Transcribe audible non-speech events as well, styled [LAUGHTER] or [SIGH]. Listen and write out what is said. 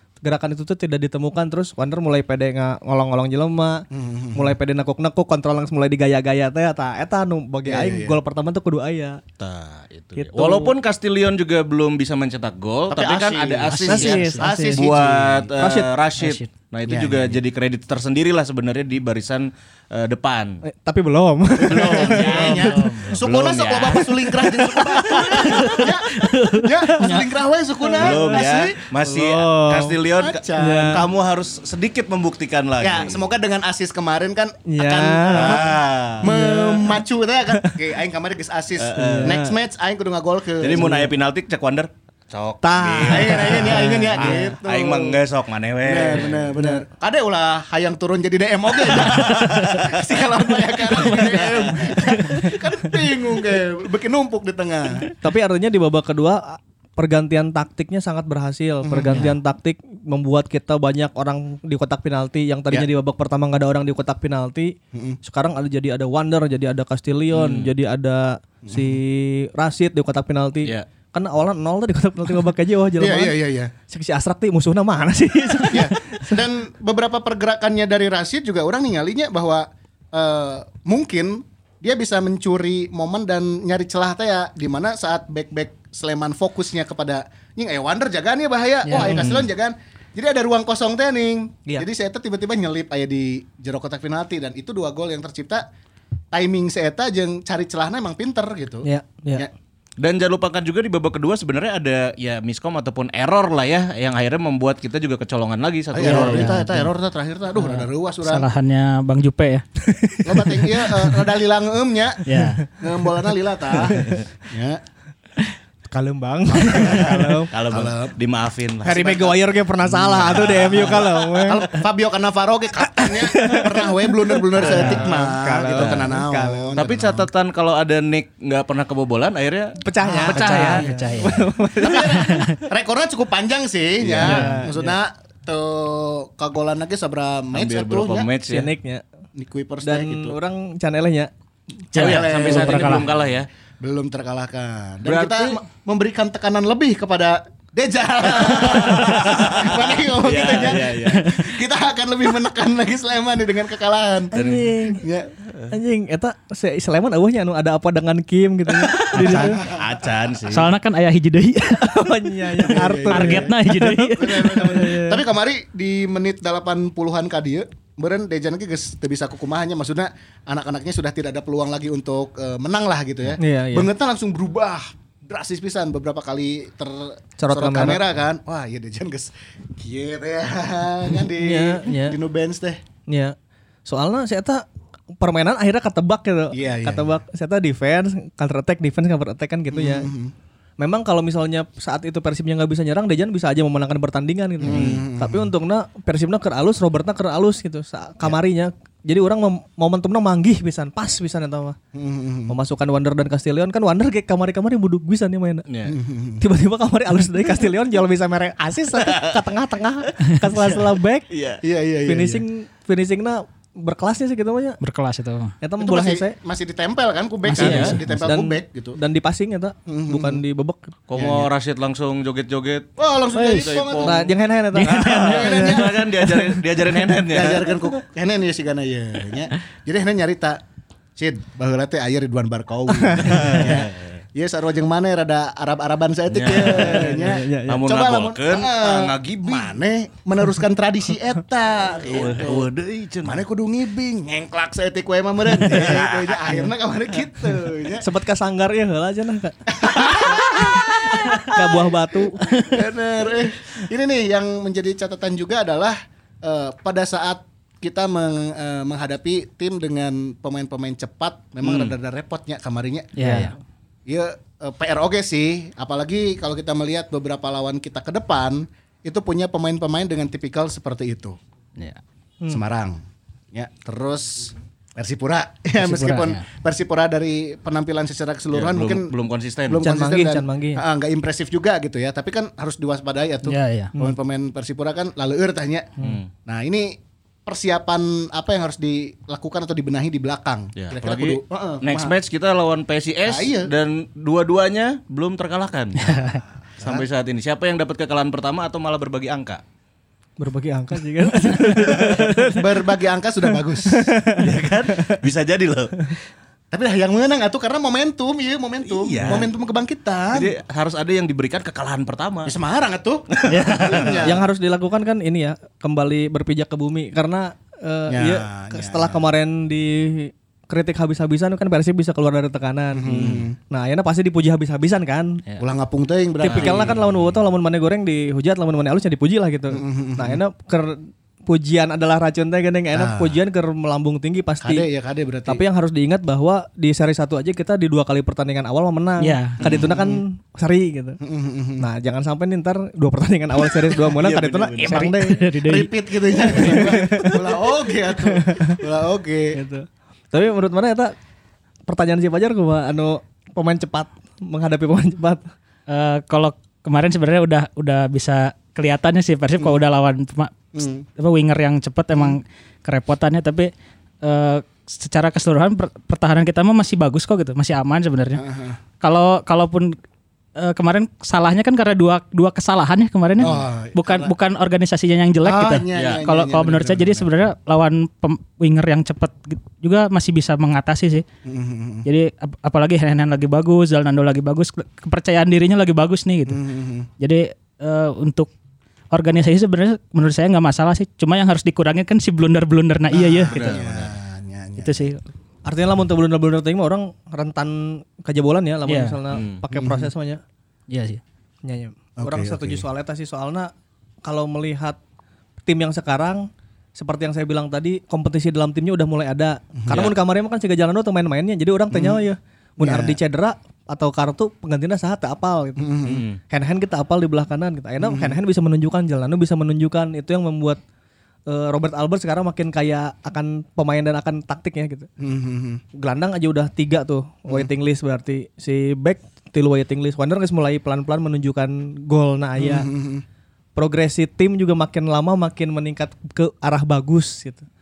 Gerakan itu tuh tidak ditemukan terus Wander mulai pede nga- ngolong-ngolong jelema, Hmm, mulai pede nekuk-nekuk, kontrol langsung mulai digaya-gaya teh eta eta nu bagi Iya, aing gol pertama tuh kudu aya. Tah, itu dia. Gitu. Walaupun Castillion juga belum bisa mencetak gol, tapi, Tapi kan asis. ada asis, Asis, ya. asis. buat eh, Rashid. Ya, Rashid. Nah itu juga jadi kredit tersendiri lah sebenarnya di barisan eh, depan. Eh, tapi [LAUGHS] belum. Sukuna Belum, sok ya. loba pasulingkrah jeung suku batu. Ya, ya, pasulingkrah we sukuna. Belum ya, Asli. masih Castillion. ka- Acan. Ya. Kamu harus sedikit membuktikan lagi. Ya, semoga dengan asis kemarin kan Ya. akan Ah. memacu teh kan. Oke, aing kemarin geus asis. Next match aing kudu ngagol ke. Jadi mau naya penalti cek Wander. Cok. Tah. aing aing ya, aing ya Ah, gitu. Aing mah ngesok mana we. Bener, bener, bener. Kade ulah hayang turun jadi DM oke. si kalau bayangkan jadi DM. kan bingung kayak bikin numpuk di tengah. Tapi artinya di babak kedua pergantian taktiknya sangat berhasil. Mhm. Pergantian Ya. taktik membuat kita banyak orang di kotak penalti yang Ya. tadinya di babak pertama nggak ada orang di kotak penalti. Mhm. Sekarang ada jadi ada Wander, jadi ada Castillion, jadi ada Mhm. si Rashid di kotak penalti. Iya. Kan awalnya nol tuh di kotak penalti babak aja wah jalan. Ya. Iya, iya, iya, iya. Si, si Asrak tuh musuhnya mana [LAUGHS] sih? ya. Dan beberapa pergerakannya dari Rashid juga orang ningalinya bahwa eh, mungkin dia bisa mencuri momen dan nyari celah teh ya di mana saat back-back Sleman fokusnya kepada nying eh Wander jagaan ya Ya. bahaya. Wah, ayo Castellon jagaan. Jadi ada ruang kosong teh ning. Iya. Jadi saya tiba-tiba nyelip aya di jero kotak penalti dan itu dua gol yang tercipta timing saya jeung cari celahnya emang pinter gitu. Iya, iya. Ya. Dan jangan lupakan juga di babak kedua sebenarnya ada ya miskom ataupun error lah ya yang akhirnya membuat kita juga kecolongan lagi satu Ay, Oh, iya, error gol. eta eta error teh terakhir teh aduh rada reuas urang. Kesalahannya Bang Jupe ya. Lo batik iya eh, rada lilang eumnya. Iya. Ya. Ngembolana lila [LAUGHS] tah. ya. Kalem bang. Kalem. Kalau mau dimaafin lah. Harry Maguire kayak pernah salah tuh di MU kalau. Kalau Fabio Cannavaro ge kaptennya pernah we blunder-blunder seetik mah gitu kena naon. Tapi catatan kalau ada Nick nggak pernah kebobolan akhirnya Pecahnya. pecah ya. Pecah ya. Tapi rekornya cukup panjang Iya. sih ya. Maksudnya tuh kagolan lagi sabra match Ambil atuh beberapa ya. match ya. Siniknya. Nick Kuipers Dan teh gitu. orang channelnya. Oh iya, Cewek. sampai saat ini belum kalah ya. Belum terkalahkan. Dan Berarti- kita m- memberikan tekanan lebih kepada [LAUGHS] Deja. Mana yang ngomong Iya, kita, Jan? iya, iya. Kita akan lebih menekan lagi Sleman nih dengan kekalahan. Anjing. [LAUGHS] Ya. Anjing eta si Sleman eueuhnya anu ada apa dengan Kim gitu. [LAUGHS] Di situ. [LAUGHS] Acan sih. Soalnya kan ayah hiji deui. Iya, Nya yang Arthur. Targetna hiji deui. Tapi kamari di menit 80-an ka dieu Beren Dejan ge geus teu bisa kukumahanya maksudnya anak-anaknya sudah tidak ada peluang lagi untuk eh, menang lah gitu ya. Iya, iya. Bangetnya langsung berubah drastis pisan beberapa kali tercorot Corot kamera. kamera. kan. Wah, ya Dejan geus kieu teh [LAUGHS] kan di Iya, iya. di no bands teh. Iya. Soalnya si eta permainan akhirnya ketebak gitu. Iya, iya, ketebak. Si eta defense, counter attack, defense, counter attack kan gitu ya. Mm-hmm, Memang kalau misalnya saat itu Persibnya nggak bisa nyerang, Dejan bisa aja memenangkan pertandingan gitu. Mm-hmm, Tapi untungnya Persibnya ker alus, Robertna ker alus gitu. sa- Iya. Kamarinya. Jadi orang mem- momentumnya manggih pisan, pas pisan eta mah. Mm-hmm, Memasukkan Wander dan Castillion kan Wander kayak kamari-kamari buduk pisan nih mainnya. Iya. [LAUGHS] Tiba-tiba kamari alus dari Castillion jual bisa merek asis ke tengah-tengah, ke sela-sela back Iya. Iya, iya, iya. finishing finishingnya berkelasnya sih gitu banyak. Berkelas itu. Eta Itu bola masih, hese. masih ditempel kan kubek Masih kan, ya. ditempel dan, kubek gitu. Hmm. Dan di passing eta, bukan di bebek. Komo Rashid langsung joget-joget. Wah, langsung jadi Ipong. Nah, yang hand-hand eta. Itu kan diajarin diajarin ya. handhandnya. diajarkan ku henen ya si kana ya nya. Jadi henen nyarita Sid, baheula teh aya Ridwan [LAUGHS] Barkawi. Ya. Ya sarua jeung mana rada Arab-araban saya teh nya. ya, ya. Lamun ngagolkeun, heeh, ngagibing. Mane Ah, meneruskan tradisi [LAUGHS] eta. Gitu. Eueuh deui cenah. Mane kudu ngibing, ngengklak saya teh ku emang [LAUGHS] meureun. Ya, gitu. Akhirna kamari kitu [LAUGHS] nya. Sempat ke sanggar ya heula aja nah. [LAUGHS] Kak. Ke buah batu. Bener. Eh, Ini nih yang menjadi catatan juga adalah eh, pada saat kita meng- eh, menghadapi tim dengan pemain-pemain cepat Hmm. memang rada-rada repotnya kamarinya. Iya. Iya eh, PR oke sih, apalagi kalau kita melihat beberapa lawan kita ke depan itu punya pemain-pemain dengan tipikal seperti itu. Hmm. Iya. Semarang. Ya, terus Persipura. Ya, [LAUGHS] meskipun ya. Persipura dari penampilan secara keseluruhan Ya, belum- mungkin belum konsisten. Belum Can konsisten manggih, dan can manggih. ah, nggak impresif juga gitu ya. Tapi kan harus diwaspadai ya tuh. Ya, ya. Pemain-pemain Persipura kan lalu tanya. Nah, ini persiapan apa yang harus dilakukan atau dibenahi di belakang? Ya, Kira-kira apalagi kudu, uh-uh, heeh, next kumaha. [LAUGHS] match kita lawan PSIS Ah, iya. dan dua-duanya belum terkalahkan sampai saat ini. Siapa yang dapat kekalahan pertama atau malah berbagi angka? Berbagi angka gitu. juga. berbagi angka sudah bagus. ya kan? Bisa jadi loh. [LAUGHS] Tapi lah yang menang atuh karena momentum, iya momentum, Iya. momentum kebangkitan. Jadi harus ada yang diberikan kekalahan pertama. Ya, Semarang atuh. Iya. yang harus dilakukan kan ini ya, kembali berpijak ke bumi karena eh, Ya, iya, ke- setelah kemarin di kritik habis-habisan kan Persib bisa keluar dari tekanan. Mhm. Nah, ayeuna pasti dipuji habis-habisan kan. Ulah ngapung teuing berarti. Tipikalnya kan lawan bobotoh, lawan mana goreng dihujat, lawan mana halusnya dipuji lah Mhm, gitu. Nah, enak ker pujian adalah racun teh gini, Nah. enak pujian ker melambung tinggi pasti. Kade ya kade berarti. Tapi yang harus diingat bahwa di seri satu aja kita di dua kali pertandingan awal mah menang. Iya. Kadituna kan seri gitu. Nah, jangan sampai nih ntar dua pertandingan awal seri dua menang kadituna emang deh. Dari deui. repeat gitu ya. [LAUGHS] Ulah oke atuh. Ulah oke. Gitu. Tapi menurut mana eta pertanyaan si Fajar gua anu pemain cepat menghadapi pemain cepat. Eh, kalau kemarin sebenarnya udah udah bisa kelihatannya sih Persib kalau udah lawan pema- apa winger yang cepat emang kerepotannya tapi eh, secara keseluruhan per- pertahanan kita mah masih bagus kok gitu, masih aman sebenarnya. Kalau kalaupun eh, kemarin salahnya kan karena dua dua kesalahan ya kemarin ya. bukan bukan organisasinya yang jelek Ah, gitu. iya, iya, iya, Kalau iya, kalau menurut saya jadi sebenarnya lawan pem- winger yang cepat gi- juga masih bisa mengatasi sih. Mm-hmm. Jadi ap- apalagi Henan lagi bagus, Zalnando lagi bagus, ke- kepercayaan dirinya lagi bagus nih gitu. Mm-hmm. Jadi eh, untuk organisasi sebenarnya menurut saya nggak masalah sih. Cuma yang harus dikurangi kan si blunder-blunder nah iya ya gitu. Nah, nya, nya. Itu sih. Artinya lamun teu blunder-blunder teuing mah orang rentan kejebolan ya lamun Iya. misalnya pakai proses mah nya. Iya sih. Ya, ya. Orang setuju soal eta sih soalnya kalau melihat tim yang sekarang seperti yang saya bilang tadi kompetisi dalam timnya udah mulai ada. Karena mun kemarin mah kan siga jalan tuh main-mainnya. Jadi orang tanya ya, mun Ardi cedera atau kartu penggantinya saha teu apal gitu. Mhm. Hand hand kita apal di belah kanan gitu. Akhirnya hand hand bisa menunjukkan Jalano bisa menunjukkan itu yang membuat eh, Robert Albert sekarang makin kaya akan pemain dan akan taktiknya gitu. Gelandang aja udah tiga tuh waiting list berarti si back tilu waiting list. Wander guys mulai pelan-pelan menunjukkan gol nah aya. Progresi tim juga makin lama makin meningkat ke arah bagus gitu.